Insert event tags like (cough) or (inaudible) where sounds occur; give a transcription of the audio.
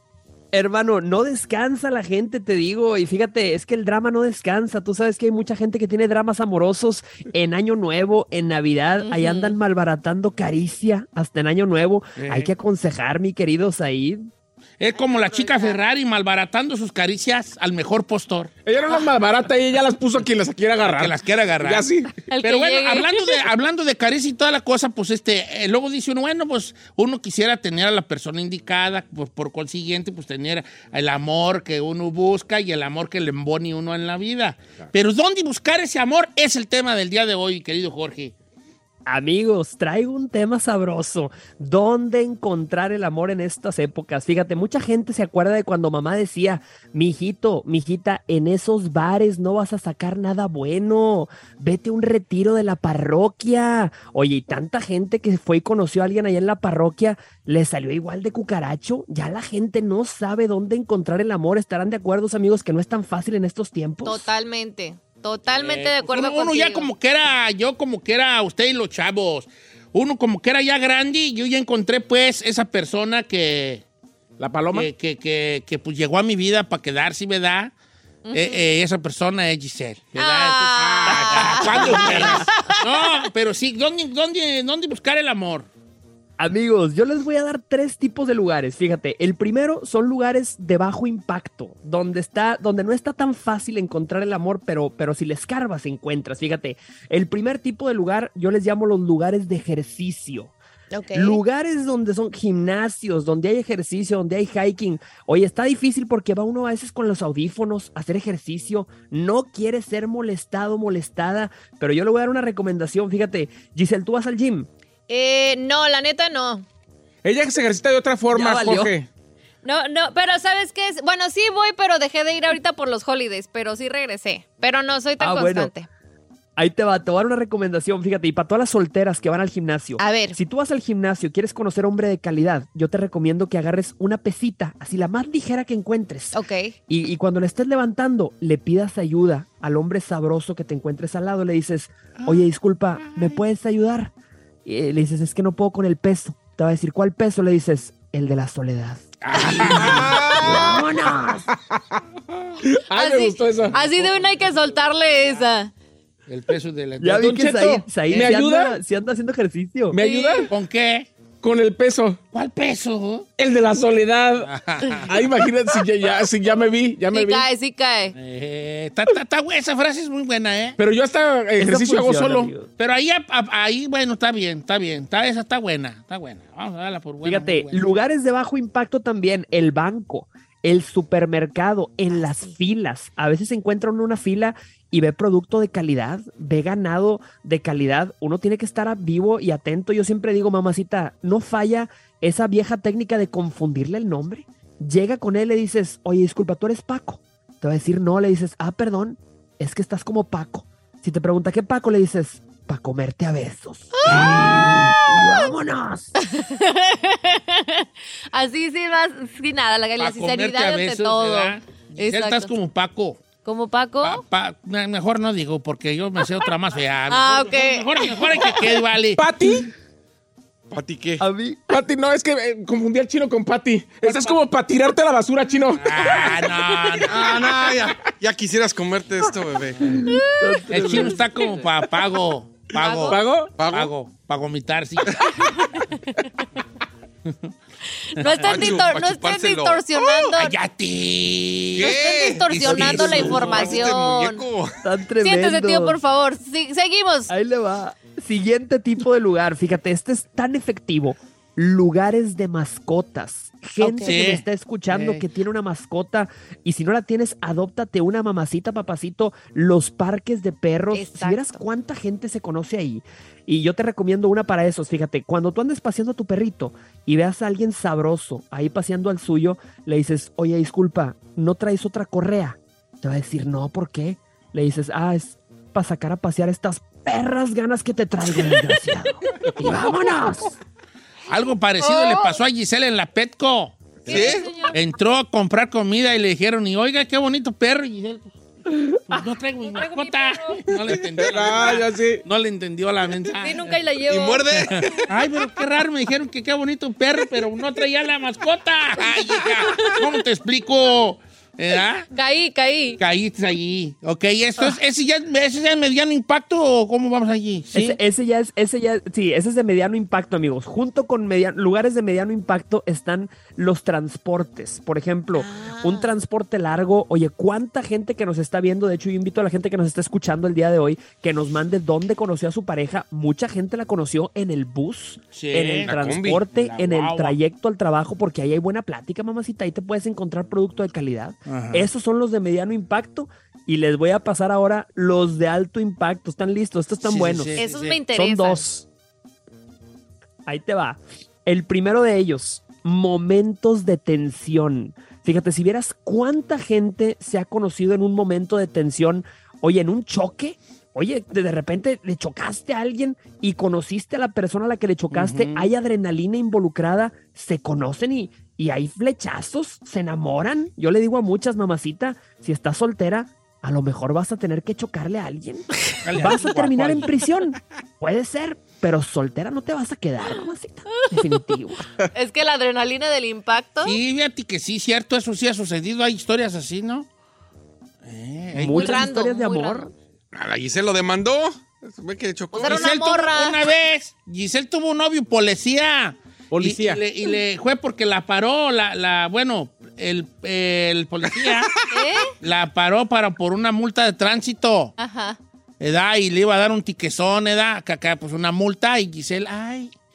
Hermano, no descansa la gente, te digo. Y fíjate, es que el drama no descansa. Tú sabes que hay mucha gente que tiene dramas amorosos en Año Nuevo, en Navidad. Ahí andan malbaratando caricia hasta en Año Nuevo. Hay que aconsejar, mi querido Said. Es como la chica Ferrari malbaratando sus caricias al mejor postor. Ella era una malbarata y ella las puso a quien las quiera agarrar. Que las quiera agarrar. Ya sí. Al Pero que bueno, llegue. hablando (laughs) de, hablando de caricias y toda la cosa, pues este, eh, luego dice uno, bueno, pues uno quisiera tener a la persona indicada, pues por consiguiente, pues tener el amor que uno busca y el amor que le embone uno en la vida. Pero ¿dónde buscar ese amor? Es el tema del día de hoy, querido Jorge. Amigos, traigo un tema sabroso. ¿Dónde encontrar el amor en estas épocas? Fíjate, mucha gente se acuerda de cuando mamá decía, mijito, mijita, en esos bares no vas a sacar nada bueno. Vete a un retiro de la parroquia. Oye, y tanta gente que fue y conoció a alguien allá en la parroquia, le salió igual de cucaracho. Ya la gente no sabe dónde encontrar el amor. ¿Estarán de acuerdo, amigos, que no es tan fácil en estos tiempos? Totalmente, totalmente Eh, de pues, acuerdo uno, uno contigo. ya como que era, yo como que era usted y los chavos. Uno como que era ya grande y yo ya encontré pues esa persona que... La paloma. que, que, que, que, pues llegó a mi vida para quedarse, ¿verdad? Eh, eh, esa persona es Giselle. ¿verdad? Ah. Entonces, (laughs) ah, ¿cuándo? No, pero sí, ¿dónde, dónde, ¿dónde buscar el amor? Amigos, yo les voy a dar tres tipos de lugares. Fíjate, el primero son lugares de bajo impacto, donde está, donde no está tan fácil encontrar el amor, pero, pero si le escarbas encuentras. Fíjate, el primer tipo de lugar yo les llamo los lugares de ejercicio. Ok. Lugares donde son gimnasios, donde hay ejercicio, donde hay hiking. Oye, está difícil porque va uno a veces con los audífonos a hacer ejercicio. No quiere ser molestado, molestada. Pero yo le voy a dar una recomendación. Fíjate, Giselle, tú vas al gym. Eh, no, la neta no. Ella se ejercita de otra Ya forma, valió. Jorge. No, no, pero ¿sabes qué es? Bueno, sí voy, pero dejé de ir ahorita por los holidays, pero sí regresé. Pero no soy tan Ah, bueno. constante. Ahí te va, te voy a dar una recomendación, fíjate, y para todas las solteras que van al gimnasio. A ver. Si tú vas al gimnasio y quieres conocer hombre de calidad, yo te recomiendo que agarres una pesita, así la más ligera que encuentres. Ok. Y, y cuando le estés levantando, le pidas ayuda al hombre sabroso que te encuentres al lado. Le dices, Ah, oye, disculpa, ¿me puedes ayudar? Y eh, le dices, es que no puedo con el peso. Te va a decir, ¿cuál peso? Le dices, el de la soledad. (laughs) Ay, me gustó esa. así de una hay que soltarle esa. El peso de la... Ya vi Don que Cheto, Said, Said ¿me se ayuda? Anda, se anda haciendo ejercicio. ¿Me ayuda? ¿Con qué? Con el peso. ¿Cuál peso? El de la soledad. Ay, imagínate si ya, ya- si ya me vi, ya me Sí vi. cae, sí cae. Eh, ta- ta- ta- esa frase es muy buena, ¿eh? Pero yo hasta Eso ejercicio hago funciona, solo. amigo. Pero ahí, a- a- ahí bueno, está bien, está bien. Está, esa está buena, está buena. Vamos a darla por buena. Fíjate, muy buena. lugares de bajo impacto también, el banco, el supermercado, en las filas. A veces se encuentra uno en una fila y ve producto de calidad, ve ganado de calidad. Uno tiene que estar a- vivo y atento. Yo siempre digo, mamacita, no falla esa vieja técnica de confundirle el nombre. Llega con él, le dices, oye, disculpa, tú eres Paco. Te va a decir no, le dices, ah, perdón, es que estás como Paco. Si te pregunta qué Paco, le dices, para comerte a besos. ¡Ah! Y ¡Vámonos! Así sin más, sin nada, la, Pa' la comerte sinceridad a ante besos, todo. ¿verdad? Giselle, estás Exacto. como Ah, Paco. Como Paco. Pa- pa- me- mejor no digo, porque yo me sé otra más fea. Ah, Mejor- ok. Mejor, mejor hay que quede, vale. ¿Pati? ¿Pati qué? A mí. Pati, no, es que eh, confundí al chino con Pati. Estás como para tirarte a la basura, chino. Ah, no, no. Ah, no, ya, ya quisieras comerte esto, bebé. El chino está como para pago. Pago. ¿Pago? ¿Pago? Pago. Para vomitar, sí. no estén, Pa' dito- chup- pa' no estén chupárselo. distorsionando. ¡Cállate! No estén distorsionando la este Dices tú, información. ¿no? Muñeco. Tan Siéntese, tremendo. tío, por favor. Sí, seguimos. Ahí le va. Siguiente tipo de lugar. Fíjate, este es tan efectivo. Lugares de mascotas. Gente Ok. que me está escuchando Ok. que tiene una mascota y si no la tienes, adóptate una mamacita, papacito. Los parques de perros. Si Exacto. vieras cuánta gente se conoce ahí. Y yo te recomiendo una para esos. Fíjate, cuando tú andes paseando a tu perrito y veas a alguien sabroso ahí paseando al suyo, le dices, oye, disculpa, ¿no traes otra correa? Te va a decir, no, ¿por qué? Le dices, ah, es para sacar a pasear estas perras ganas que te traigo, desgraciado. y vámonos. Algo parecido Oh. le pasó a Giselle en la Petco. ¿Sí? Entró a comprar comida y le dijeron, y oiga, qué bonito perro. Y Giselle, pues no traigo traigo mi mi mascota. No le entendió la Ah, mensaje. ya sí. No le entendió la mensaje. Sí, nunca la llevo. ¿Y muerde? Ay, pero qué raro, me dijeron que qué bonito perro, pero no traía la mascota. Ay, hija, ¿cómo te explico? ¿Verdad? Caí, caí. Caíste allí. Ok, esto es, ese, ya, es- ese ya es mediano impacto o cómo vamos allí? ¿Sí? Ese, ese ya es, ese ya, sí, ese es de mediano impacto, amigos. Junto con mediano, lugares de mediano impacto están los transportes. Por ejemplo, Ah. un transporte largo. Oye, cuánta gente que nos está viendo. De hecho, yo invito a la gente que nos está escuchando el día de hoy que nos mande dónde conoció a su pareja. Mucha gente la conoció en el bus, Sí, en el la transporte, combi, la en el guagua. trayecto al trabajo, porque ahí hay buena plática, mamacita. Ahí te puedes encontrar producto de calidad. Ajá. Esos son los de mediano impacto. Y les voy a pasar ahora los de alto impacto. ¿Están listos? Estos están Sí, sí, buenos. sí. Esos sí. me interesan. Son dos. Ahí te va. El primero de ellos, momentos de tensión. Fíjate, si vieras cuánta gente se ha conocido en un momento de tensión, oye, en un choque, oye, de de repente le chocaste a alguien y conociste a la persona a la que le chocaste, Ujú. hay adrenalina involucrada, se conocen y, y hay flechazos, se enamoran. Yo le digo a muchas, mamacita, si estás soltera, a lo mejor vas a tener que chocarle a alguien. Dale, Vas a guapo, terminar en ahí. prisión. Puede ser, pero soltera no te vas a quedar, mamacita. Definitivo. Es que la adrenalina del impacto. Sí, fíjate que sí, cierto, eso sí ha sucedido. Hay historias así, ¿no? Eh, hay- Muchas random, historias de muy amor. random. A la Giselle lo demandó. Ve que chocó. O sea, era una Giselle tuvo- morra. una vez, Giselle tuvo un novio policía. Policía. Y, y le, y le fue porque la paró, la, la bueno, el, el (laughs) policía ¿Eh? la paró para, por una multa de tránsito, Ajá. ¿edad? Y le iba a dar un tiquezón, ¿edad? Que acá, pues una multa. Y Giselle, ay,